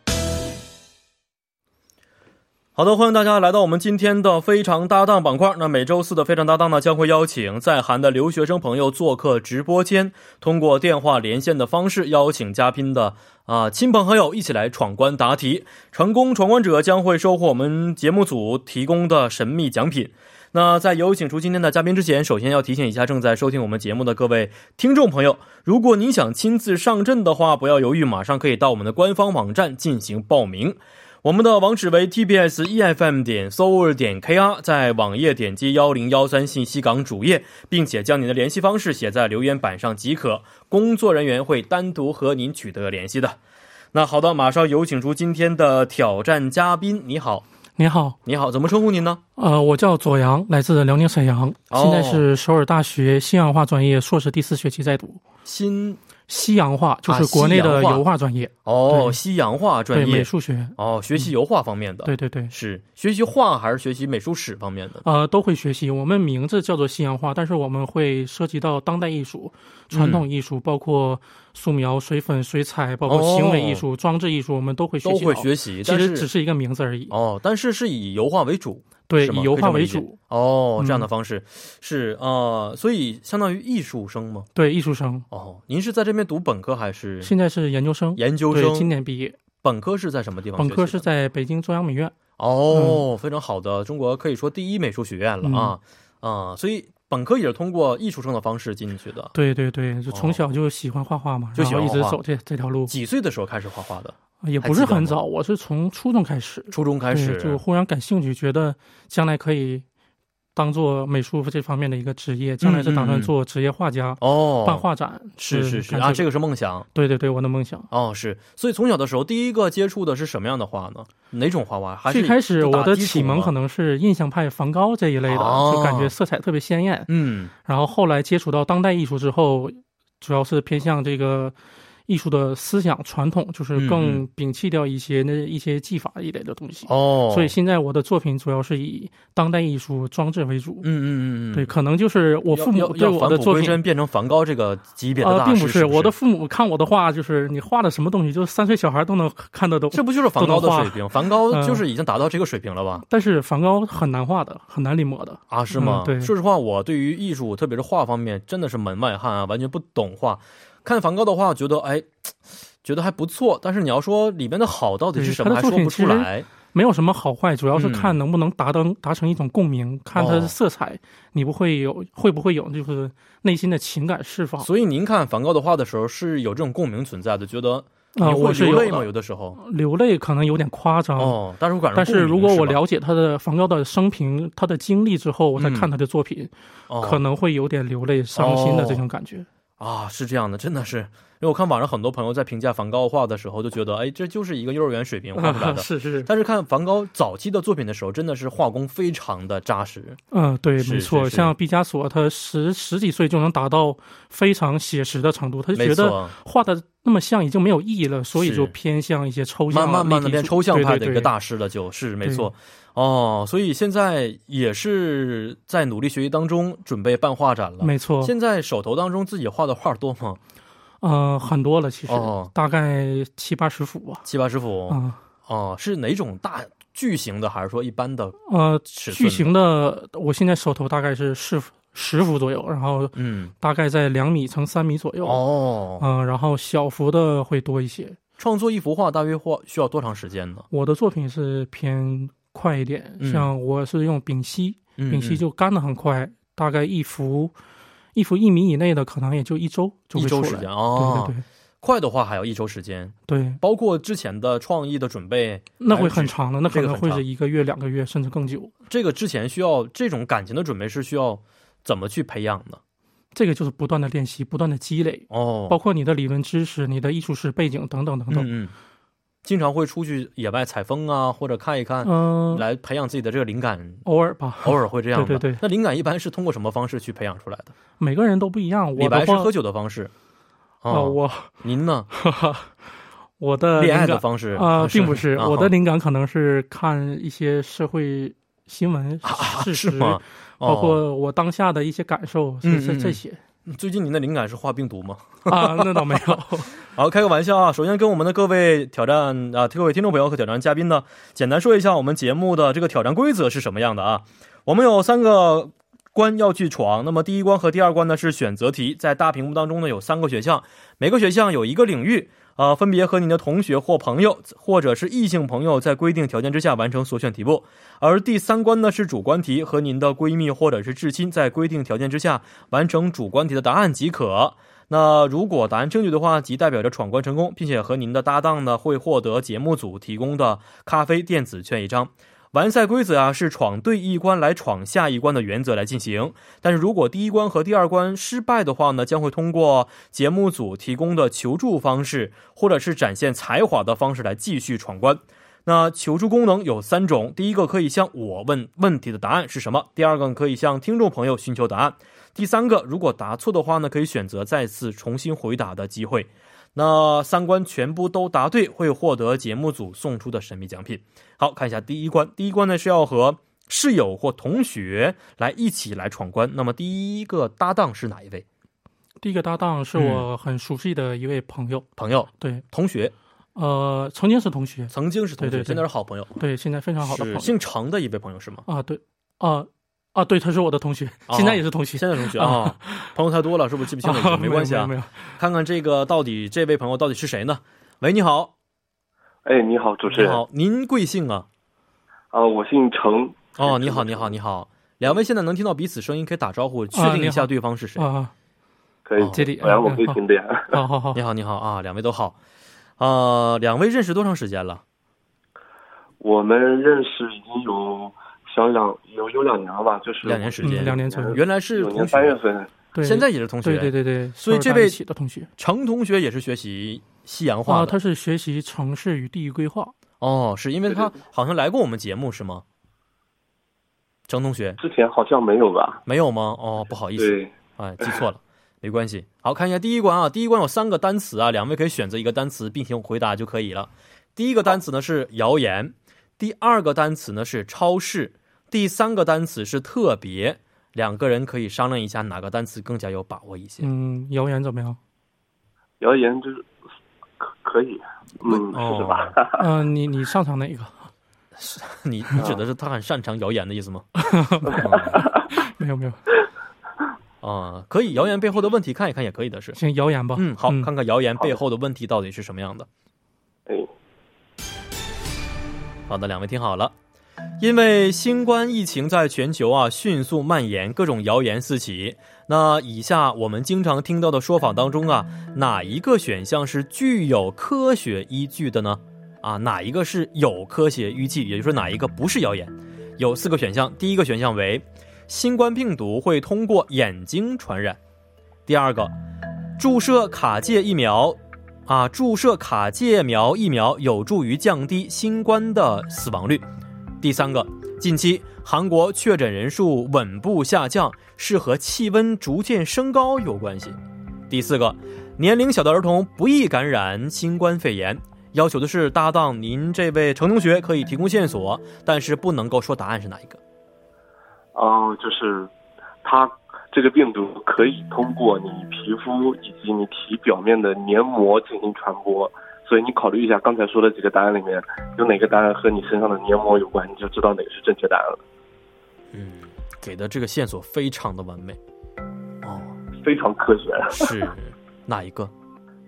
好的，欢迎大家来到我们今天的非常搭档板块。那每周四的非常搭档呢，将会邀请在韩的留学生朋友做客直播间，通过电话连线的方式邀请嘉宾的啊、亲朋好友一起来闯关答题，成功闯关者将会收获我们节目组提供的神秘奖品。那在有请出今天的嘉宾之前，首先要提醒一下正在收听我们节目的各位听众朋友，如果您想亲自上阵的话，不要犹豫，马上可以到我们的官方网站进行报名。我们的网址为 tbs efm E 点 s o u r 点 kr，在网页点击幺零幺三信息港主页，并且将您的联系方式写在留言板上即可，工作人员会单独和您取得联系的。那好的，马上有请出今天的挑战嘉宾。你好，你好，你好，怎么称呼您呢？呃，我叫左阳，来自辽宁沈阳，哦现在是首尔大学西洋画专业硕士第四学期在读。新西洋画就是国内啊的西洋画油画专业，哦，对西洋画对专美业术学，哦，学习油画方面的，对对对，是学习画还是学习美术史方面的？呃，都会学习。我们名字叫做西洋画，但是我们会涉及到当代艺术、传统艺术，包括素描、水粉、水彩，包括哦行为艺术、装置艺术，我们都会学都习到。会学习，其但实只是是一个名字而已。哦，但是是以油画为主。对，是吗以油可以这画么理为解主，哦，嗯这样的方式、是啊、呃所以相当于艺术生吗？对艺术生，哦，您是在这边读本科还是现在是研究生，研究对，今生？年毕业，本科是在什么地方学本习的？科是在嗯北京中央美院。哦，非常好的，中国可以说第一美术学院了啊嗯啊、所以本科也是通过艺术生的方式进去的。对对对，就从哦小就喜欢画画嘛，就喜欢然后一直画画走这这条路，几岁的时候开始画画的？也还不记是得很吗早，我是从初中开始，初中开始对，就忽然感兴趣，觉得将来可以当做美术这方面的一个职业，将来是打嗯嗯算嗯做职业画家，哦，办画嗯展，是是是干啊，这这个个是梦想对对对，我的梦想。哦，是。所以从小的时候，第一个接触的是什么样的画呢？哪种画画？还是最开始就打我的基础启蒙吗可能是印象派、梵高这一类的，就感哦觉色彩特别鲜艳。嗯然后后来接触到当代艺术之后，主要是偏向这个艺术的思想传统，就是嗯更摒弃掉一些那一些技法一类的东西。哦，所以现在我的作品主要是以当代艺术装置为主。嗯嗯嗯嗯，对，可能就是我我父母对我的作品。变成梵高这个级别的呃，大师，并不是我的，父母看我的画，就是你画的什么东西，就是三岁小孩都能看得懂。这不就是梵高的水平？梵高嗯就是已经达到这个水平了吧？但是梵高很难画的，很难临摹的。啊，是吗？嗯对说实话，我对于艺术，特别是画方面，真的是门外汉啊，完全不懂画。看梵高的画，觉得哎，觉得还不错，但是你要说里面的好到底是对什他么，的还说作品不出来。没有什么好坏，主要是嗯看能不能达成达成一种共鸣，看它哦的色彩，你不会有会不会有就是内心的情感释放。所以您看梵高的画的时候，是有这种共鸣存在的，觉得你啊、会我是流有泪吗？的有的时候流泪可能有点夸张，哦，但是我感觉但是如果我聊，了解他的梵高的生平、他的经历之后，我再看他的作品，嗯哦可能会有点流泪、伤心的这种感觉。啊，是这样的，真的是，因为我看网上很多朋友在评价梵高画的时候，就觉得，哎，这就是一个幼儿园水平画出来的。 是是 是，但是看梵高早期的作品的时候，真的是画工非常的扎实。嗯，对，是没错。是是像毕加索，他十十几岁就能达到非常写实的程度，他就没觉得错，画的那么像已经没有意义了，所以是就偏向一些抽象啊、慢慢慢的立体变主义抽象派的一个。对对对大师了，就是没错。哦，所以现在也是在努力学习当中，准备办画展了。没错，现在手头当中自己画的画多吗？呃，很多了，其实、哦大概七八十幅吧。七八十幅。哦、啊、是哪种大巨型的，还是说一般的呃，尺寸？巨，型的，我现在手头大概是十十幅左右，然后嗯，大概在两米乘三米左右。哦，嗯、然后小幅的会多一些。创作一幅画大约画需要多长时间呢？我的作品是偏快一点，嗯像我是用丙烯，嗯丙烯就干的很快，大概一幅一幅一米以内的，可能也就一周就一会出周来。时间哦，对对对快的话还要一周时间，对，包括之前的创意的准备，那会很长的，那这可个能很会长是一个月、两个月，甚至更久。这个之前需要这种感情的准备是需要怎么去培养的？这个就是不断的练习，不断的积累，哦，包括你的理论知识、你的艺术史背景等等等等。嗯嗯，经常会出去野外采风啊，或者看一看，嗯、来培养自己的这个灵感。偶尔吧，偶尔会这样的，对对对那灵感一般是通过什么方式去培养出来的？每个人都不一样。李我白的是话，喝酒的方式，啊、哦，我您呢？我的恋爱灵的感方式啊、并不是、啊我的灵感可能是看一些社会新闻、事啊是实，吗？包哦括我当下的一些感受，嗯是这嗯这嗯些最近您的灵感是画病毒吗？啊，那倒没有。 好，开个玩笑啊！首先跟我们的各位挑战啊，各位听众朋友和挑战嘉宾呢，简单说一下我们节目的这个挑战规则是什么样的啊？我们有三个关要去闯，那么第一关和第二关呢是选择题，在大屏幕当中呢有三个选项，每个选项有一个领域。啊、分别和您的同学或朋友，或者是异性朋友，在规定条件之下完成所选题目。而第三关呢是主观题，和您的闺蜜或者是至亲，在规定条件之下完成主观题的答案即可。那如果答案正确的话，即代表着闯关成功，并且和您的搭档呢会获得节目组提供的咖啡电子券一张。完赛规则啊是闯对一关来闯下一关的原则来进行，但是如果第一关和第二关失败的话呢，将会通过节目组提供的求助方式，或者是展现才华的方式来继续闯关。那求助功能有三种，第一个可以向我问问题的答案是什么，第二个可以向听众朋友寻求答案，第三个，如果答错的话呢，可以选择再次重新回答的机会。那三关全部都答对，会获得节目组送出的神秘奖品。好看一下第一关，第一关呢是要和室友或同学来一起来闯关。那么第一个搭档是哪一位？第一个搭档嗯是我很熟悉的一位朋友，朋友、对，同学，呃，曾经是同学，曾经是同学，对对对现在是好朋友，对，现在非常好的朋是友姓程的一位朋友是吗？啊，对，啊啊，对，他是我的同学，哦现在也是同学，现在同学啊、朋友太多了，是不是记不清了已经？啊没关系啊， 没有没有看看这个到底这位朋友到底是谁呢？喂，你好，哎，你好，主持你人。好，您贵姓啊？啊、我姓程。哦，你好，你好，你好，两位现在能听到彼此声音，可以打招呼，确定一下对方是谁。没有啊可以哦，这里本来我不听的呀。啊，好好你好，你好啊，两位都好。啊，两位认识多长时间了？ 我们认识已经有小两有有两年了吧，就是两年时嗯，间，两年左右，原来是九同年三月学，份。对，现在也是同学。对对对对，所以是这在一位起的同学程同学也是学习西洋啊，画的。他是学习城市与地域规划，哦，是因为他对好像来过我们节目是吗？程同学之前好像没有吧？没有吗？哦，不好意思，对，哎，记错了，没关系。好看一下第一关啊，第一关有三个单词啊，两位可以选择一个单词并且回答就可以了。第一个单词呢是谣言，第二个单词呢是超市，第三个单词是特别。两个人可以商量一下哪个单词更加有把握一些。嗯，谣言怎么样？谣言就是可可以，嗯，哦是的吧？嗯、你你擅长哪一个？ 你你指的是他很擅长谣言的意思吗？没有没有，啊、可以，谣言背后的问题看一看也可以的是。先谣言吧。嗯，好，嗯看看谣言背后的问题到底是什么样的。哦哎，好的，两位听好了。因为新冠疫情在全球啊迅速蔓延，各种谣言四起。那以下我们经常听到的说法当中啊，哪一个选项是具有科学依据的呢？啊，哪一个是有科学依据，也就是哪一个不是谣言？有四个选项，第一个选项为新冠病毒会通过眼睛传染；第二个，注射卡介疫苗啊，注射卡介苗疫苗有助于降低新冠的死亡率。第三个，近期韩国确诊人数稳步下降，是和气温逐渐升高有关系。第四个，年龄小的儿童不易感染新冠肺炎。要求的是搭档您这位程同学可以提供线索，但是不能够说答案是哪一个。哦、就是它这个病毒可以通过你皮肤以及你体表面的黏膜进行传播。所以你考虑一下刚才说的几个答案里面，有哪个答案和你身上的黏膜有关，你就知道哪个是正确答案了。嗯，给的这个线索非常的完 美。哦，非常科学。是哪一个？